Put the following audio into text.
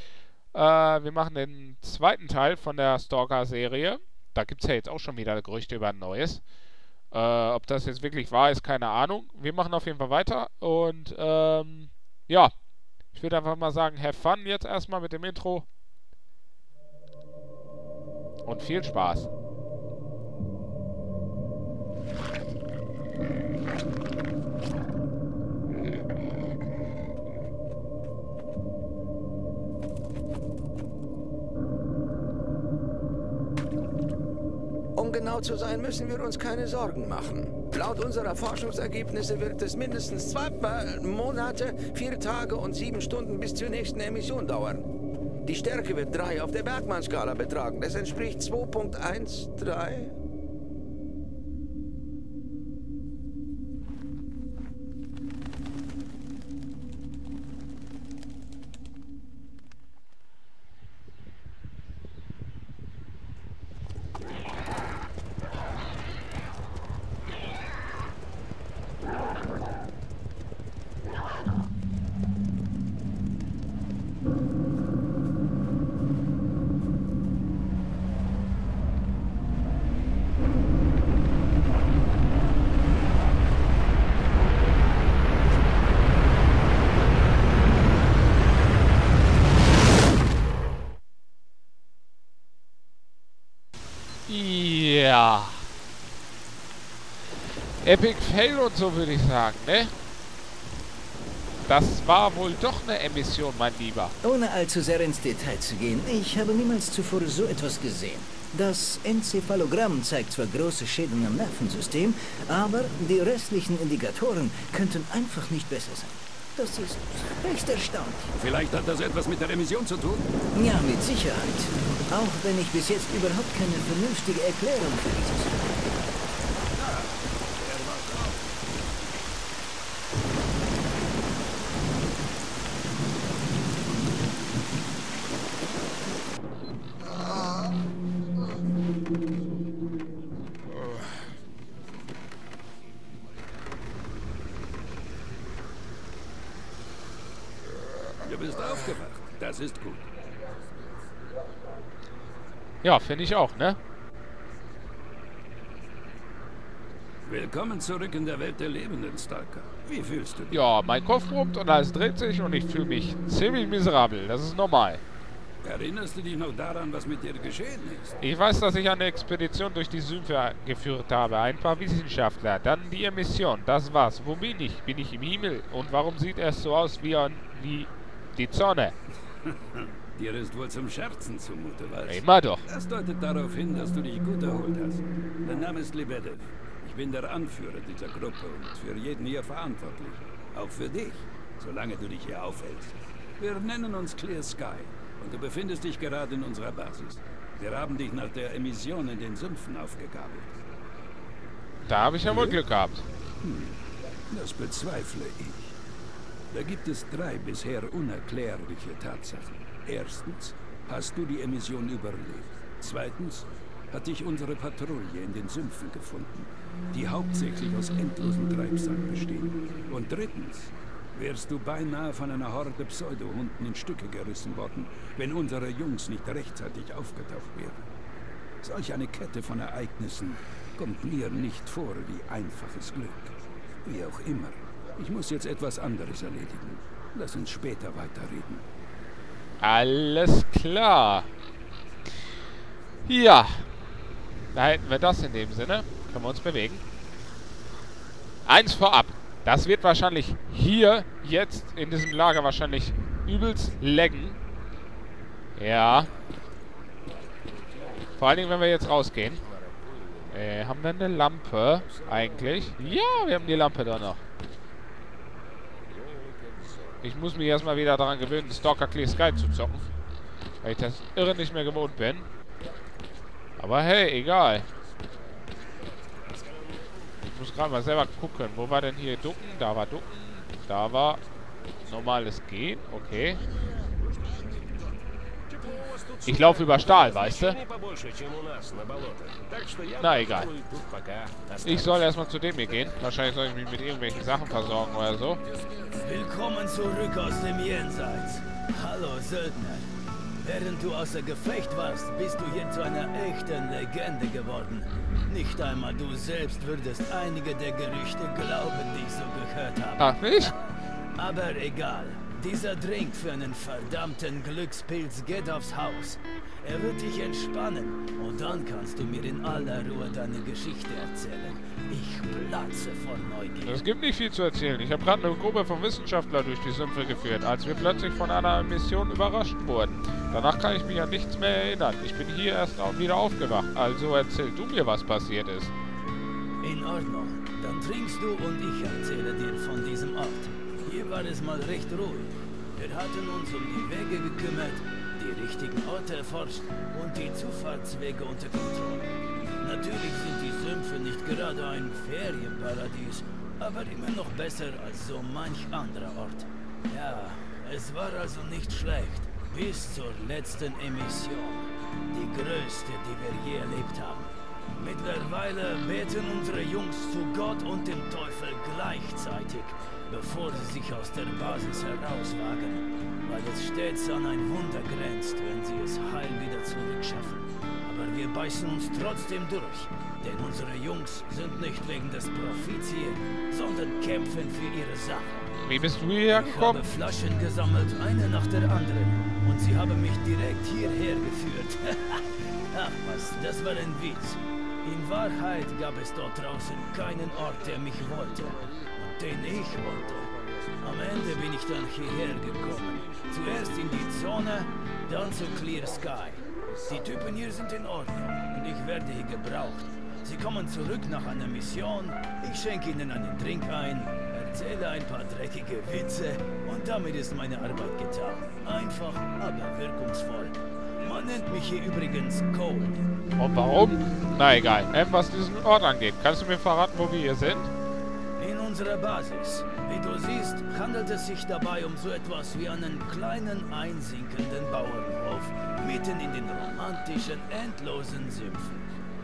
Äh, wir machen den zweiten Teil von der Stalker-Serie. Da gibt es ja jetzt auch schon wieder Gerüchte über ein neues. Äh, ob das jetzt wirklich wahr ist, keine Ahnung. Wir machen auf jeden Fall weiter und ähm, ja, ich würde einfach mal sagen, have fun jetzt erstmal mit dem Intro. Und viel Spaß. Genau zu sein, müssen wir uns keine Sorgen machen. Laut unserer Forschungsergebnisse wird es mindestens zwei Monate, vier Tage und sieben Stunden bis zur nächsten Emission dauern. Die Stärke wird 3 auf der Bergmann-Skala betragen. Das entspricht 2.13. Ja. Epic Fail und so würde ich sagen, ne? Das war wohl doch eine Emission, mein Lieber. Ohne allzu sehr ins Detail zu gehen, ich habe niemals zuvor so etwas gesehen. Das Enzephalogramm zeigt zwar große Schäden am Nervensystem, aber die restlichen Indikatoren könnten einfach nicht besser sein. Das ist höchst erstaunlich. Vielleicht hat das etwas mit der Emission zu tun? Ja, mit Sicherheit. Auch wenn ich bis jetzt überhaupt keine vernünftige Erklärung für dieses Du bist aufgewacht. Das ist gut. Ja, finde ich auch, ne? Willkommen zurück in der Welt der Lebenden, Stalker. Wie fühlst du dich? Ja, mein Kopf pumpt und alles dreht sich und ich fühle mich ziemlich miserabel. Das ist normal. Erinnerst du dich noch daran, was mit dir geschehen ist? Ich weiß, dass ich eine Expedition durch die Sümpfe geführt habe. Ein paar Wissenschaftler. Dann die Emission. Das war's. Wo bin ich? Bin ich im Himmel? Und warum sieht es so aus wie, an, wie die Sonne? Dir ist wohl zum Scherzen zumute, was? Immer doch. Das deutet darauf hin, dass du dich gut erholt hast. Mein Name ist Lebedev. Ich bin der Anführer dieser Gruppe und für jeden hier verantwortlich. Auch für dich, solange du dich hier aufhältst. Wir nennen uns Clear Sky und du befindest dich gerade in unserer Basis. Wir haben dich nach der Emission in den Sümpfen aufgegabelt. Da habe ich ja wohl Glück gehabt. Das bezweifle ich. Da gibt es drei bisher unerklärliche Tatsachen. Erstens, hast du die Emission überlebt. Zweitens, hat dich unsere Patrouille in den Sümpfen gefunden, die hauptsächlich aus endlosen Treibsand bestehen. Und drittens, wärst du beinahe von einer Horde Pseudohunden in Stücke gerissen worden, wenn unsere Jungs nicht rechtzeitig aufgetaucht wären. Solch eine Kette von Ereignissen kommt mir nicht vor wie einfaches Glück. Wie auch immer. Ich muss jetzt etwas anderes erledigen. Lass uns später weiterreden. Alles klar. Ja. Da hätten wir das in dem Sinne. Können wir uns bewegen. Eins vorab. Das wird wahrscheinlich hier, jetzt, in diesem Lager wahrscheinlich übelst laggen. Ja. Vor allen Dingen, wenn wir jetzt rausgehen. Äh, haben wir eine Lampe eigentlich? Ja, wir haben die Lampe da noch. Ich muss mich erstmal wieder daran gewöhnen, Stalker Clear Sky zu zocken. Weil ich das irre nicht mehr gewohnt bin. Aber hey, egal. Ich muss gerade mal selber gucken. Wo war denn hier Ducken? Da war Ducken. Da war normales Gehen. Okay. Ich laufe über Stahl, weißt du? Na egal. Ich soll erstmal zu dem hier gehen. Wahrscheinlich soll ich mich mit irgendwelchen Sachen versorgen oder so. Willkommen zurück aus dem Jenseits. Hallo, Söldner. Während du außer Gefecht warst, bist du hier zu einer echten Legende geworden. Nicht einmal du selbst würdest einige der Gerüchte glauben, die ich so gehört habe. Ach, nicht? Aber egal. Dieser Drink für einen verdammten Glückspilz geht aufs Haus. Er wird dich entspannen und dann kannst du mir in aller Ruhe deine Geschichte erzählen. Ich platze vor Neugier. Es gibt nicht viel zu erzählen. Ich habe gerade eine Gruppe von Wissenschaftlern durch die Sümpfe geführt, als wir plötzlich von einer Mission überrascht wurden. Danach kann ich mich an nichts mehr erinnern. Ich bin hier erst auch wieder aufgewacht. Also erzähl du mir, was passiert ist. In Ordnung. Dann trinkst du und ich erzähle dir von diesem Ort. Hier war es mal recht ruhig. Wir hatten uns um die Wege gekümmert, die richtigen Orte erforscht und die Zufahrtswege unter Kontrolle. Natürlich sind die Sümpfe nicht gerade ein Ferienparadies, aber immer noch besser als so manch anderer Ort. Ja, es war also nicht schlecht, bis zur letzten Emission. Die größte, die wir je erlebt haben. Mittlerweile beten unsere Jungs zu Gott und dem Teufel gleichzeitig, bevor sie sich aus der Basis herauswagen, weil es stets an ein Wunder grenzt, wenn sie es heil wieder zurückschaffen. Aber wir beißen uns trotzdem durch, denn unsere Jungs sind nicht wegen des Profits hier, sondern kämpfen für ihre Sache. Wie bist du hierher Ich gekommen? habe Flaschen gesammelt, eine nach der anderen. Und sie haben mich direkt hierher geführt. Ach was, das war ein Witz. In Wahrheit gab es dort draußen keinen Ort, der mich wollte. Den ich wollte. Am Ende bin ich dann hierher gekommen. Zuerst in die Zone, dann zu Clear Sky. Die Typen hier sind in Ordnung und ich werde hier gebraucht. Sie kommen zurück nach einer Mission, ich schenke ihnen einen Drink ein, erzähle ein paar dreckige Witze und damit ist meine Arbeit getan. Einfach, aber wirkungsvoll. Man nennt mich hier übrigens Cold. Und warum? Na egal. Ähm, was diesen Ort angeht, kannst du mir verraten, wo wir hier sind? In unserer Basis. Wie du siehst, handelt es sich dabei um so etwas wie einen kleinen einsinkenden Bauernhof mitten in den romantischen, endlosen Sümpfen.